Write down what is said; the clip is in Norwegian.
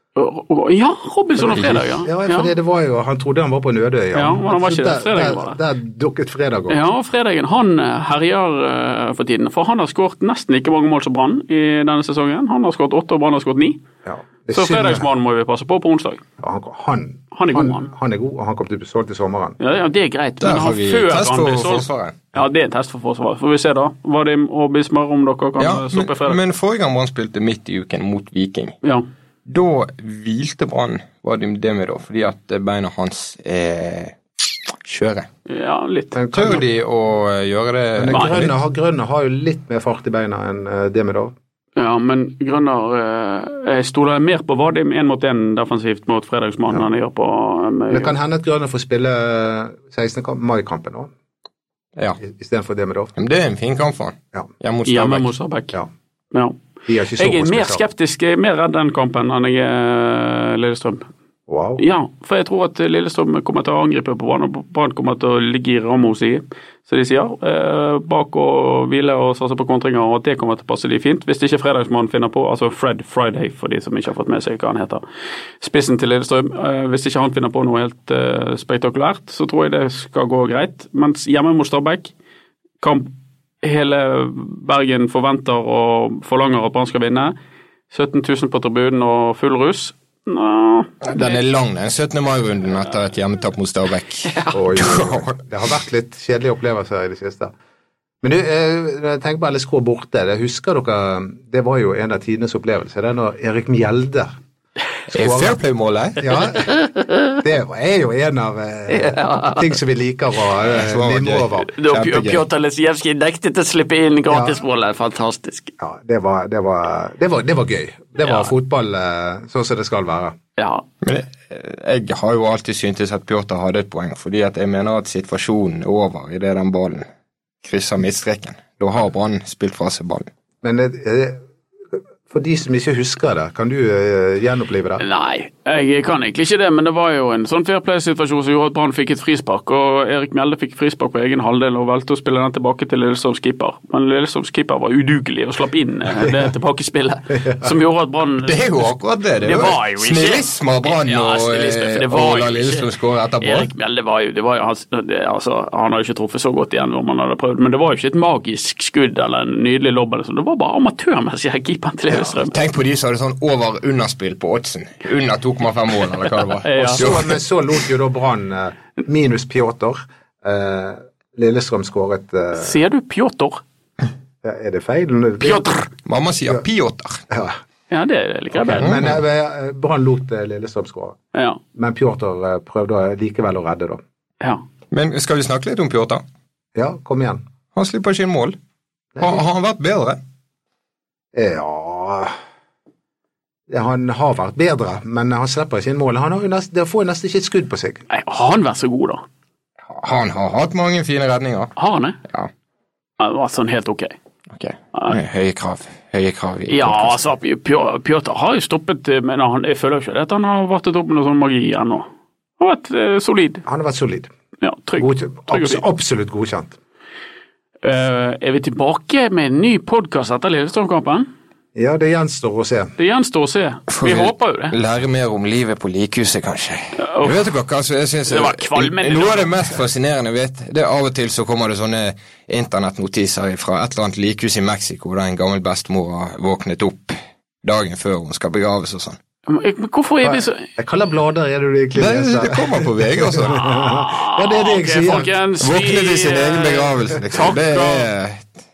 Ja, Robinson og Fredag, ja. Ja, for det var jo, Han trodde han var på Nødøy. Ja, men han var ikke Så det. der- Fredag var der, det. der dukket fredag opp. Ja, og Fredagen han eh, herjer eh, for tiden. For han har skåret nesten like mange mål som Brann i denne sesongen. Han har skåret åtte, og Brann har skåret ni. Ja. Det er Så synd- Fredagsmannen må vi passe på på onsdag. Ja, Han, han, Han er god, han. han er god, og han kom til å bli solgt i sommeren. Ja, ja, det er greit. Der Men har han vi før test han for blir solgt Forsvaret. Ja, det er en test for Forsvaret. Får vi se da. Vadim og Bismar, om dere kan Ja, eh, stoppe men, Fredag. men forrige gang Brann spilte midt i uken mot Viking, Ja. Da hvilte Brann Vadim Demidov fordi at eh, beina hans eh, er skjøre. ja, litt. Men Tør kan- de å eh, gjøre det? Men Nei. Grønne, har- grønne har jo litt mer fart i beina enn eh, Demidov. Ja, men Grønner eh, Jeg stoler mer på Vadim én mot én defensivt mot Fredagsmannen enn jeg gjør på eh, Det kan hende at Grønne får spille 16. kamp- mai-kampen nå, Ja. i- istedenfor Demidov. Men det er en fin kamp for han. Ja. Hjemme mot hjemme Stabæk. mot Stabæk. Ja. Ja. De har ikke så Jeg er god mer spesial. skeptisk, jeg er mer redd den kampen enn jeg er Lillestrøm. Wow. Ja, for jeg tror at eh, Lillestrøm kommer til å angripe på banen, og Brann kommer til å ligge i ramma si, som de sier, eh, bak og hvile og satse på kontringer, og at det kommer til å passe de fint. Hvis ikke Fredagsmannen finner på, altså Fred Friday, for de som ikke har fått med seg hva han heter, spissen til Lillestrøm, eh, hvis ikke han finner på noe helt eh, spektakulært, så tror jeg det skal gå greit. Mens hjemme mot Stabæk, kamp hele Bergen forventer og forlanger at Brann skal vinne. 17 000 på tribunen og full russ. Nå, Den er lang, den 17. mai-runden etter et hjemmetap mot Stabæk. Oi, oi, oi. det har vært litt kjedelige opplevelser i det siste. Men du, eh, tenk på LSK borte. Det husker dere, det var jo en av tidenes opplevelser. Det er når Erik Mjelde Er Fairplay-målet? Ja, det er jo en av eh, ting som vi liker å eh, Det var gøy. nimre over. Da Pj- Kjempegøy. Pjotr Lesijevskij nektet å slippe inn gratismålet. Fantastisk. Ja, det var, det var, det var, det var gøy. Det var Ja. fotball eh, sånn som det skal være. Ja. Men jeg har jo alltid syntes at Pjotr hadde et poeng, fordi at jeg mener at situasjonen er over idet den ballen krysser midtstreken. Da har Brann spilt fra seg ballen. Men eh, for de som ikke husker det, kan du eh, gjenopplive det? Nei, jeg kan egentlig ikke det, men det var jo en sånn fair play-situasjon som gjorde at Brann fikk et frispark, og Erik Mjelde fikk frispark på egen halvdel og valgte å spille den tilbake til Lillestrøms keeper. Men Lillestrøms keeper var udugelig og slapp inn eh, det tilbakespillet, som gjorde at Brann Det er jo akkurat det. Det, Det er var jo jo ikke- snillisme av Brann Ja, og, snillisme, for det eh, var og jo la ikke- Lillestrøm skåre etter Brann. Erik Mjelde var jo, det var jo hans, det, altså, Han hadde ikke truffet så godt igjen om han hadde prøvd, men det var jo ikke et magisk skudd eller en nydelig lobb. eller sånn. Det var bare amatørmessig av keeperen til Hellstrøm. Tenk på de som hadde sånn over-underspill på oddsen. Under 2,5 mål, eller hva det var. Ja. Og Så, så- men så lot jo da Brann eh, minus Pjotr. Eh, Lillestrøm skåret eh, Sier du Pjotr? Er det feil? Pjotr! Mamma sier Piotr. Ja. Ja, det liker jeg bedre. Men eh, Brann lot eh, Lillestrøm skåre. Ja. Men Pjotr eh, prøvde likevel å redde, da. ja. Men skal vi snakke litt om Piotr? Ja, kom igjen. Han slipper ikke inn mål. Har, har han vært bedre? Ja Ja, Han har vært bedre, men han slipper ikke inn mål. Han har jo nest, det får jo nesten ikke et skudd på seg. Nei, har han vært så god, da? Han har hatt mange fine redninger. Har han det? Ja, Han har vært sånn helt ok. ok. Høye krav. Høye krav. i Ja, podcast. altså, Pj- Pj- Pjotr har jo stoppet, eh, men han, jeg føler jo ikke at han har vartet opp med noe sånn magi ennå. Han har vært eh, solid. Han har vært solid. Ja, trygg. God, trygg og abs fin. absolutt godkjent. Eh, er vi tilbake med en ny podkast etter Lillestrøm-kampen? Ja, det gjenstår å se. Det gjenstår å se. Får Vi håper jo det. Lære mer om livet på likhuset, kanskje. uff. Vet dere hva, altså, jeg synes, Det var kvalmende. Noe av det mest fascinerende jeg vet, det er av og til så kommer det sånne internettnotiser fra et eller annet likhus i Mexico der en gammel bestemor har våknet opp dagen før hun skal begraves og sånn. Men hvorfor er vi så Hvilke blader er det du egentlig Det, leser? det kommer på VG, altså. Ja, det er det jeg Ah, Ok, sier. folkens, Våkne til sin egen eh, begravelse, liksom. Det er